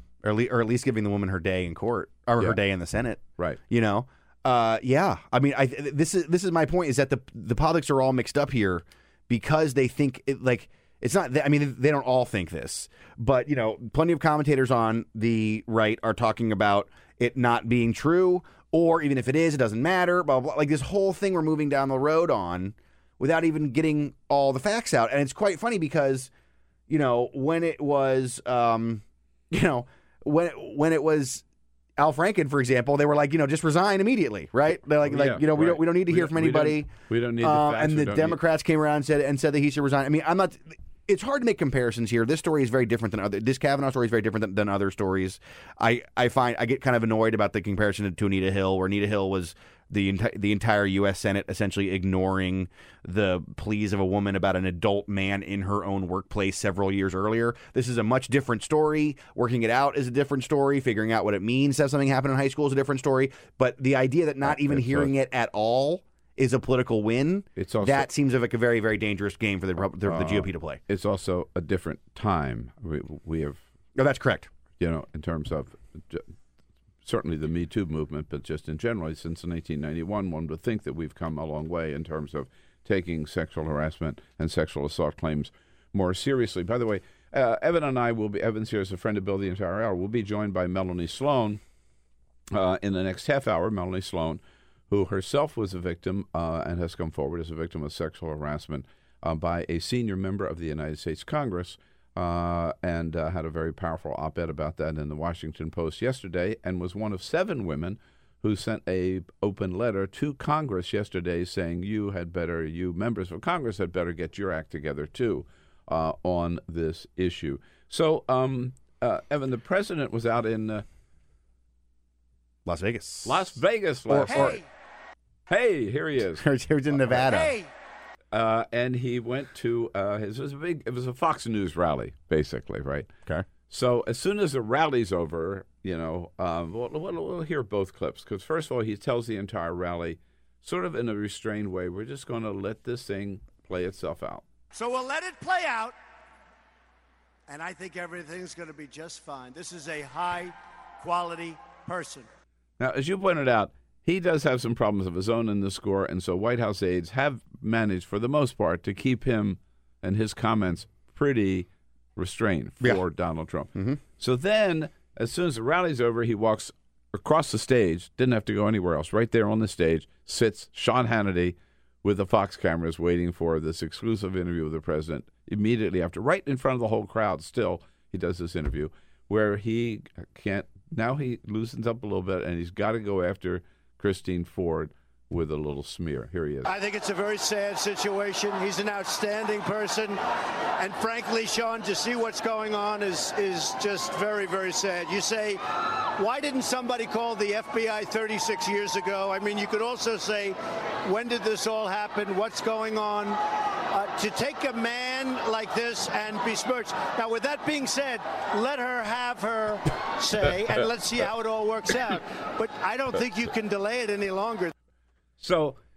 Or, at least, or at least giving the woman her day in court or Yeah. her day in the Senate. Right. You know. Uh, yeah. I mean, I this is this is my point is that the the politics are all mixed up here because they think it, like it's not. I mean, they don't all think this, but you know, plenty of commentators on the right are talking about it not being true, or even if it is, it doesn't matter. Blah blah. blah. Like this whole thing we're moving down the road on without even getting all the facts out, and it's quite funny because you know when it was um, you know when when it was Al Franken, for example, they were like, you know, just resign immediately, right? They're like, Yeah, like you know, we don't we don't need to We hear from we don't- anybody. we don't need the Uh, facts, and the don't need- Democrats came around and said and said that he should resign. I mean, I'm not. It's hard to make comparisons here. This story is very different than other. This Kavanaugh story is very different than, than other stories. I I find I get kind of annoyed about the comparison to Anita Hill, where Anita Hill was the enti- the entire U.S. Senate essentially ignoring the pleas of a woman about an adult man in her own workplace several years earlier. This is a much different story. Working it out is a different story. Figuring out what it means to have something happen in high school is a different story. But the idea that not even hearing it at all is a political win. It's also- that seems like a very very dangerous game for the the, the Uh, GOP to play. It's also a different time. We, we have, No, that's correct. you know, in terms of certainly the Me Too movement, but just in general, since 1991, one would think that we've come a long way in terms of taking sexual harassment and sexual assault claims more seriously. By the way, uh, Evan and I will be, Evan's here as a friend of Bill the entire hour. We'll be joined by Melanie Sloan uh, in the next half hour. Melanie Sloan, who herself was a victim uh, and has come forward as a victim of sexual harassment uh, by a senior member of the United States Congress, uh, and uh, had a very powerful op-ed about that in the Washington Post yesterday, and was one of seven women who sent a open letter to Congress yesterday saying you had better, you members of Congress had better get your act together too uh, on this issue. So, um, uh, Evan, the president was out in. Uh, Las Vegas. Las Vegas Or- last or- night. Hey, here he is. He was in Nevada. Uh, and he went to uh, his it was a big it was a Fox News rally basically, right? Okay. So as soon as the rally's over, you know, um, we'll, we'll, we'll hear both clips because first of all, he tells the entire rally, sort of in a restrained way, we're just going to let this thing play itself out. So we'll let it play out, and I think everything's going to be just fine. This is a high quality person. Now, as you pointed out, he does have some problems of his own in the score, and so White House aides have managed, for the most part, to keep him and his comments pretty restrained for Yeah. Donald Trump. Mm-hmm. So then, as soon as the rally's over, he walks across the stage, didn't have to go anywhere else, right there on the stage, sits Sean Hannity with the Fox cameras waiting for this exclusive interview with the president. Immediately after, right in front of the whole crowd, still, he does this interview where he can't, now he loosens up a little bit and he's got to go after Christine Ford with a little smear. Here he is. I think it's a very sad situation. He's an outstanding person, and frankly, Sean, to see what's going on is is just very, very sad. You say, why didn't somebody call the FBI 36 years ago? I mean, you could also say, when did this all happen? What's going on? Uh, to take a man like this and besmirch. Now, with that being said, let her have her say, and let's see how it all works out. But I don't think you can delay it any longer. So